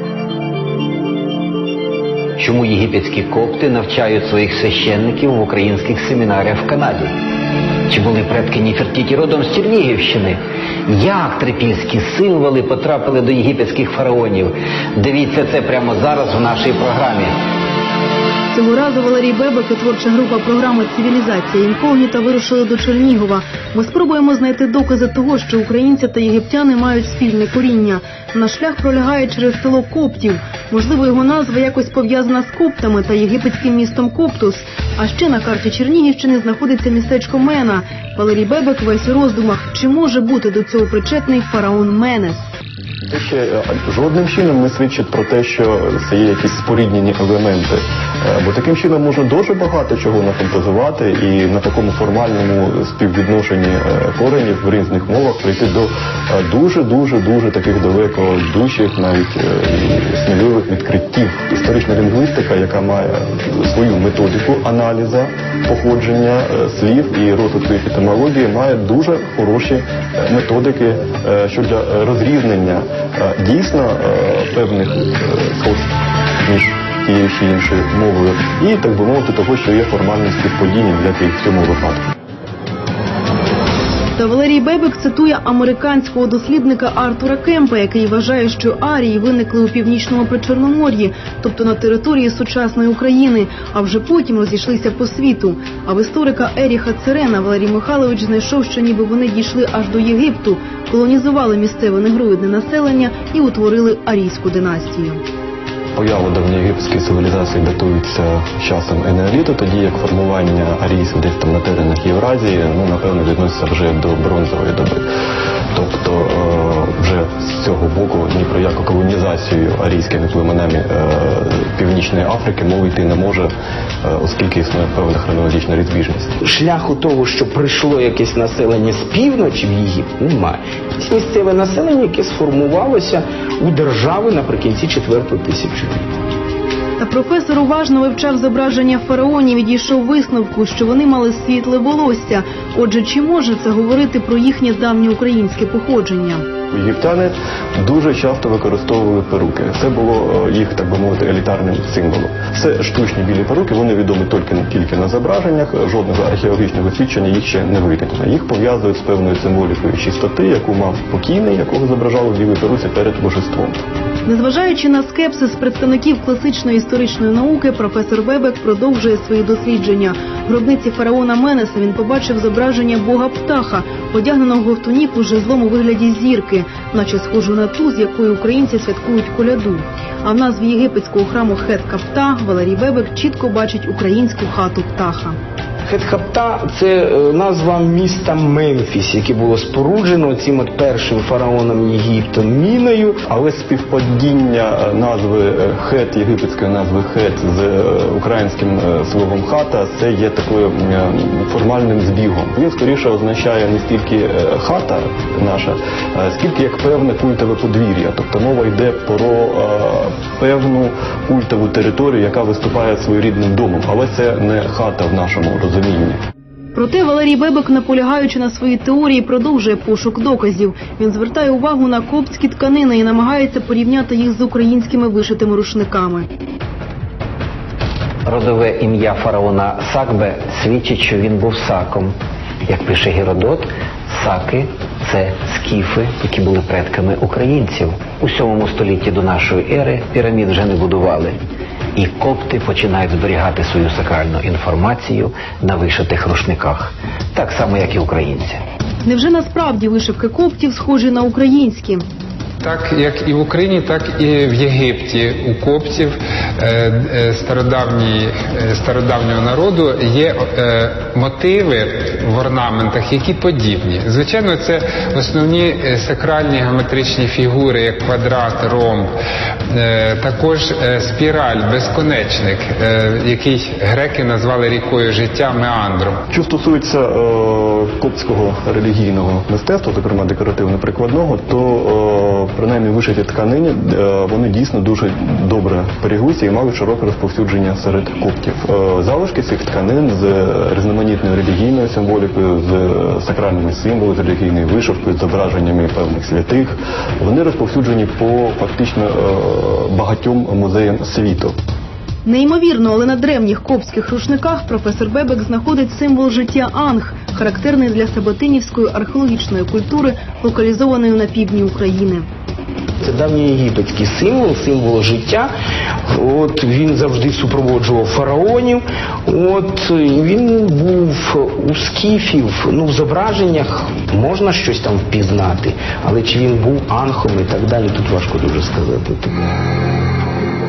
Чому єгипетські копти навчають своїх священників в українських семінаріях в Канаді? Чи були предки Ніфертіті родом з Чернігівщини? Як трипільські символи потрапили до єгипетських фараонів? Дивіться це прямо зараз в нашій програмі. Цього разу Валерій Бебек і творча група програми Цивілізація інкогніта вирушили до Чернігова. Ми спробуємо знайти докази того, що українці та єгиптяни мають спільне коріння. Наш шлях пролягає через село Коптів. Можливо, його назва якось пов'язана з коптами та єгипетським містом Коптус. А ще на карті Чернігівщини знаходиться містечко Мена. Валерій Бебек весь у роздумах, чи може бути до цього причетний фараон Менес. Ще е, жодним чином не свідчить про те, що це є якісь споріднені елементи. Е, Бо таким чином можна дуже багато чого нафантазувати і на такому формальному співвідношенні е, коренів в різних мовах прийти до дуже дуже таких далеко дучих, навіть е, сміливих відкриттів. Історична лінгвістика, яка має свою методику аналіза походження слів і розвитку їх етимології, має дуже хороші методики щодо розрізнення дійсно певних сходств між тією чи іншою мовою, і так би мовити, того, що є формальним співпадінням як і в цьому випадку. Та Валерій Бебек цитує американського дослідника Артура Кемпа, який вважає, що арії виникли у північному причорномор'ї, тобто на території сучасної України, а вже потім розійшлися по світу. А в історика Еріха Церена Валерій Михайлович знайшов, що ніби вони дійшли аж до Єгипту, колонізували місцеве негроїдне населення і утворили арійську династію. Поява давньоєгипетської цивілізації датується часом енеоліту, тоді як формування арійців десь там на теренах Євразії, ну напевно відноситься вже до бронзової доби. Тобто е, вже з цього боку ні про яку колонізацію арійськими племенами е, Північної Африки мови йти не може, оскільки існує певна хронологічна розбіжність. шляху того, що прийшло якесь населення з півночі в Єгипт, немає. Це місцеве населення, яке сформувалося у держави наприкінці 4-го тисячоліття. Та професор уважно вивчав зображення фараонів і дійшов висновку, що вони мали світле волосся. Отже, чи може це говорити про їхнє давнє українське походження? Єгиптяни дуже часто використовували перуки. Це було е, їх, так би мовити, елітарним символом. Це штучні білі перуки, вони відомі тільки, тільки на зображеннях, жодного археологічного свідчення їх ще не витягнено. Їх пов'язують з певною символікою чистоти, яку мав покійний, якого зображали в білій перуці перед божеством. Незважаючи на скепсис представників класичної історичної науки, професор Бебек продовжує свої дослідження. В гробниці фараона Менеса він побачив зображення бога птаха, одягненого в говтуні жезлом у вигляді зірки, наче схожу на ту, з якою українці святкують коляду. А в назві єгипетського храму Хетка Пта Валерій Вебер чітко бачить українську хату птаха. Хетхапта це е, назва міста Мемфіс, яке було споруджено цим от першим фараоном Єгипту Міною. Але співпадіння е, назви е, хет, єгипетської назви хет з українським словом хата, це є такою формальним збігом. Він скоріше означає не стільки хата наша, скільки як певне культове подвір'я. Тобто мова йде про певну культову територію, яка виступає своєрідним домом, але це не хата в нашому розумінні. Проте Валерій Бебек, наполягаючи на своїй теорії, продовжує пошук доказів. Він звертає увагу на коптські тканини і намагається порівняти їх з українськими вишитими рушниками. Родове ім'я фараона Сакбе свідчить, що він був саком. Як пише Геродот, саки це скіфи, які були предками українців. У 7 столітті до нашої ери пірамід вже не будували. І копти починають зберігати свою сакральну інформацію на вишитих рушниках, так само як і українці. Невже насправді вишивки коптів схожі на українські? Так як і в Україні, так і в Єгипті у коптів е, е, стародавній, е, стародавнього народу є мотиви в орнаментах, які подібні. Звичайно, це основні сакральні геометричні фігури, як квадрат, ромб, також е, спіраль, безконечник, е, який греки назвали рікою життя меандром. Що стосується е, коптського релігійного мистецтва, зокрема декоративно-прикладного, то е, принаймні вишиті тканини е, вони дійсно дуже добре берегуться і мають широке розповсюдження серед коптів. Е, залишки цих тканин з різноманітною релігійною символікою, з сакральними символами, з релігійною вишивкою, з зображеннями певних святих, вони розповсюджені по фактично е, багатьом музеям світу. Неймовірно, але на древніх копських рушниках професор Бебек знаходить символ життя анг, характерний для саботинівської археологічної культури, локалізованої на півдні України. Це давній єгипетський символ, символ життя. От він завжди супроводжував фараонів. От він був у скіфів. Ну в зображеннях можна щось там впізнати, але чи він був анхом і так далі, тут важко дуже сказати.